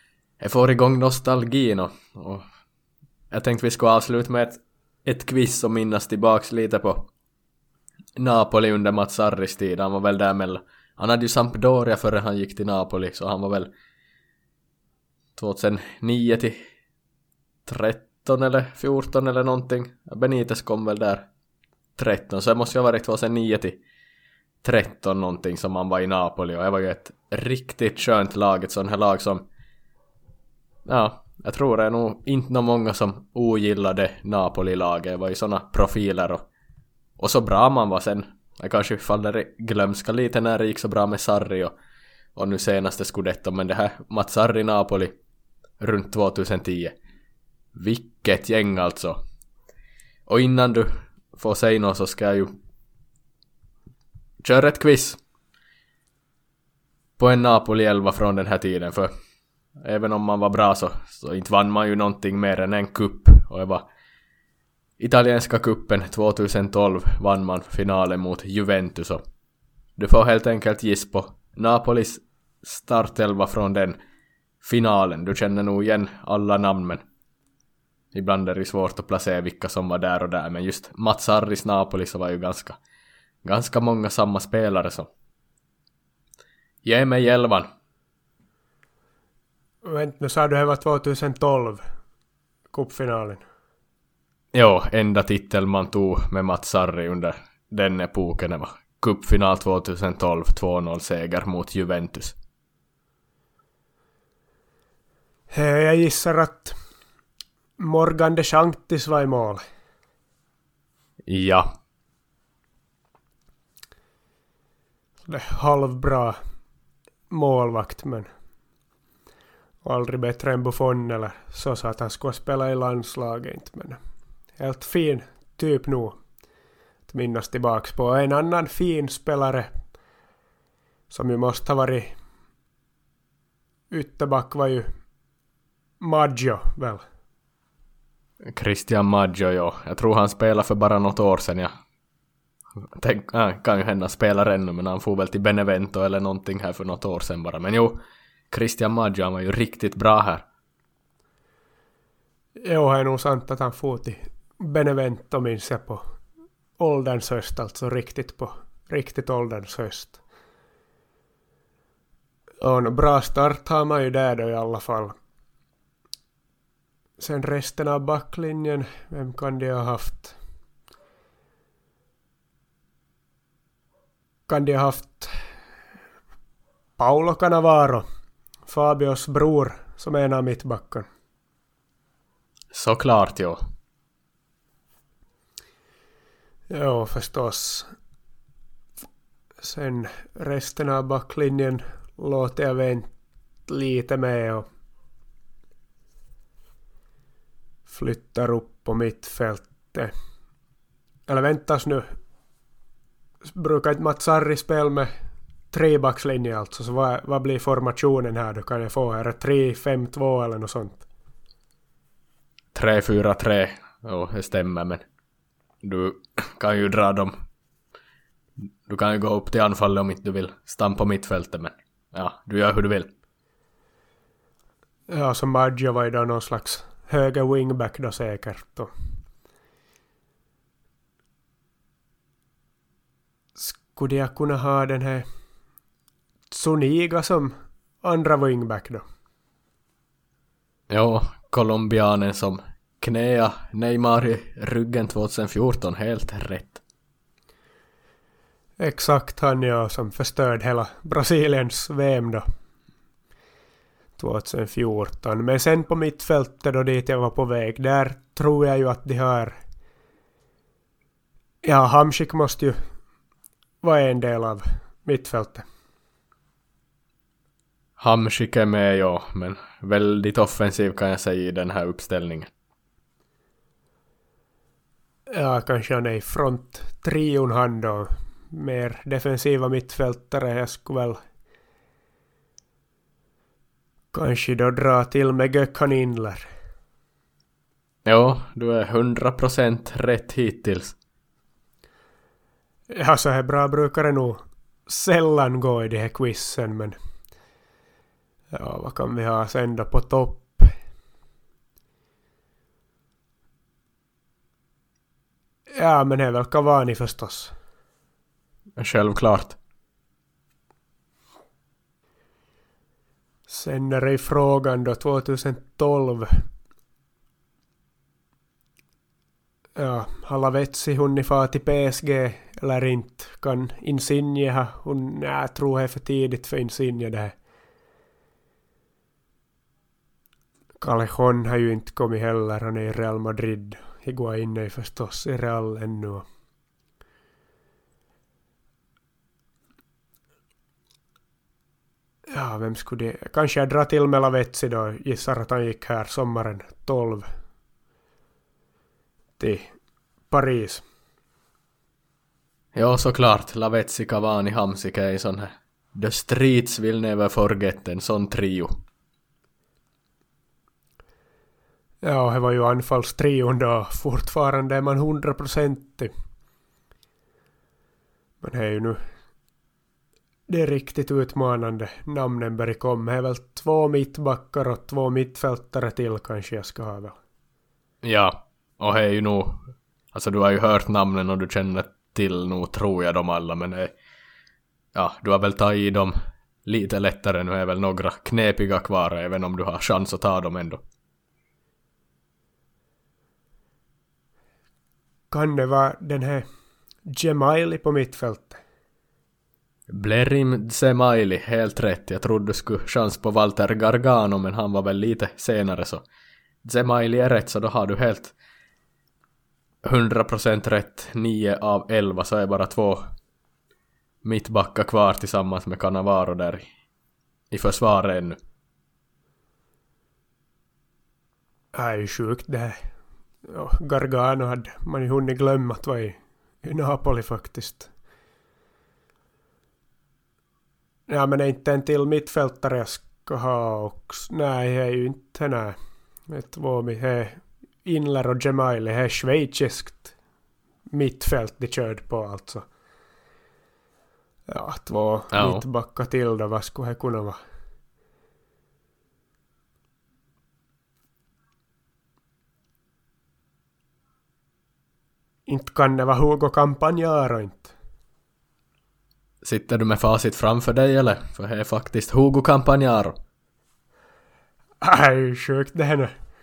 får igång nostalgin och, och jag tänkte vi skulle avsluta med ett, ett quiz och minnas tillbaks lite på Napoli under Mazzarris tid. Han var väl där mellan... Han hade ju Sampdoria före han gick till Napoli, så han var väl 2009 till 13 eller 14 eller någonting. Benitez kom väl där 13, så det måste ju ha varit 2009 till 13 någonting som han var i Napoli och det var ju ett riktigt skönt lag, ett sånt här lag som ja, jag tror det är nog inte någon många som ogillade Napoli-laget. Det var ju såna profiler och, och så bra man var sen. Jag kanske faller i glömska lite när det gick så bra med Sarri och, och nu senaste Scudetto, men det här Mazzarri-Napoli runt 2010. Vilket gäng alltså. Och innan du får säga något så ska jag ju köra ett quiz. På en Napoli 11 från den här tiden för Även om man var bra så, så inte vann man ju någonting mer än en kupp. Och det var italienska kuppen 2012 vann man finalen mot Juventus och du får helt enkelt giss på Napolis startelva från den finalen. Du känner nog igen alla namn men ibland är det svårt att placera vilka som var där och där men just Mats Harris Napoli så var ju ganska ganska många samma spelare så ge mig elvan Vänta nu sa du det var 2012? Cupfinalen. Jo, enda titel man tog med Mats Sarri under den epoken var cupfinal 2012, 2-0 seger mot Juventus. Jag gissar att Morgan de Sanctis var i mål. Ja. Det halvbra målvakt men och aldrig bättre än Buffon eller så sa att han skulle spela i landslaget inte men helt fin typ nog att minnas tillbaks på. En annan fin spelare som ju måste ha varit ytterback var ju Maggio väl. Christian Maggio, ja. Jag tror han spelade för bara något år sedan, ja. Tänk, ah, äh, kan ju hända spelar ännu, men han får väl till Benevento eller någonting här för något år sedan bara. Men jo, Christian Maggio, han var ju riktigt bra här. Jo, det är nog sant att han får till Benevento minns jag på ålderns höst, alltså riktigt på riktigt ålderns höst. Och en bra start har man ju där då i alla fall. Sen resten av backlinjen, vem kan de ha haft? Kan de ha haft Paolo Cannavaro, Fabios bror, som är en av mittbacken. Såklart, jo. Ja, förstås. Sen resten av backlinjen låter jag vänta lite med och flyttar upp på mittfältet. Eller väntas nu. Brukar inte Mats Sarri spela med trebackslinje alltså? Så vad, vad blir formationen här då? Kan jag få? Är det 3-5-2 eller något sånt? 3-4-3, jo, det stämmer, men du kan ju dra dem. Du kan ju gå upp till anfallet om inte du vill stanna på mittfältet, men ja, du gör hur du vill. Ja, så Maggio var ju då någon slags höger wingback då säkert. Och skulle jag kunna ha den här Soniga som andra wingback då? Jo, colombianen som knäa Neymar i ryggen 2014, helt rätt. Exakt han ja, som förstörde hela Brasiliens VM då. 2014. Men sen på mittfältet då dit jag var på väg, där tror jag ju att de har... Ja, Hamsik måste ju vara en del av mittfältet. Hamsik är med, ja, men väldigt offensiv kan jag säga i den här uppställningen. Ja, kanske han är i fronttrion han då. Mer defensiva mittfältare. Jag skulle väl kanske då dra till med Gökhan Inler. Jo, du är 100% rätt hittills. Ja, så här bra brukar det nog sällan gå i de här quizen, men... Ja, vad kan vi ha sen då på topp? Ja, men det är väl Cavani förstås. Självklart. Sen är det i frågan då 2012. Ja, har Lavetzi hunnit fara till PSG eller inte? Kan Insigne ha hunnit? Jag tror det är för tidigt för Insigne det här. Callejon har ju inte kommit heller, han är i Real Madrid. Higuain är förstås i Real ännu. Ja, vem skulle det... Kanske jag drar till Melavetsi då. Gissar att han gick här sommaren 12. Till Paris. Jo, såklart. Lavetsi, Cavani, Hamsik är en sån här... The streets will never forget en sån trio. Ja, det var ju anfallstrion då. Fortfarande är man hundraprocentig. Men det är ju nu... Det är riktigt utmanande. Namnen börjar komma. Det är väl två mittbackar och två mittfältare till kanske jag ska ha väl. Ja, och det är ju nog... Alltså du har ju hört namnen och du känner till nog, tror jag, dem alla, men det... Ja, du har väl tagit i dem lite lättare. Nu är väl några knepiga kvar, även om du har chans att ta dem ändå. Kan det vara den här Gemaili på mittfältet? Blerim Zemaili, helt rätt. Jag trodde du skulle chans på Walter Gargano, men han var väl lite senare så. Zemaili är rätt, så då har du helt 100% rätt. 9 av 11, så är bara två mittbackar kvar tillsammans med Cannavaro där i, i försvaret ännu. Det är ju sjukt det här. Ja, Gargano hade man ju hunnit glömma att vara i, i Napoli faktiskt. Ja men inte en till mittfältare jag ska ha också. Nej, det är ju inte nej. Det är Inler och Gemaili, det är schweiziskt mittfält de körde på alltså. Ja, två Ja. mittbackar till då, vad skulle det kunna vara? Inte kan det vara Hugo Campagnaro inte. Sitter du med facit framför dig eller? För det är faktiskt Hugo Campagnaro. Nej, sjukt det här nu.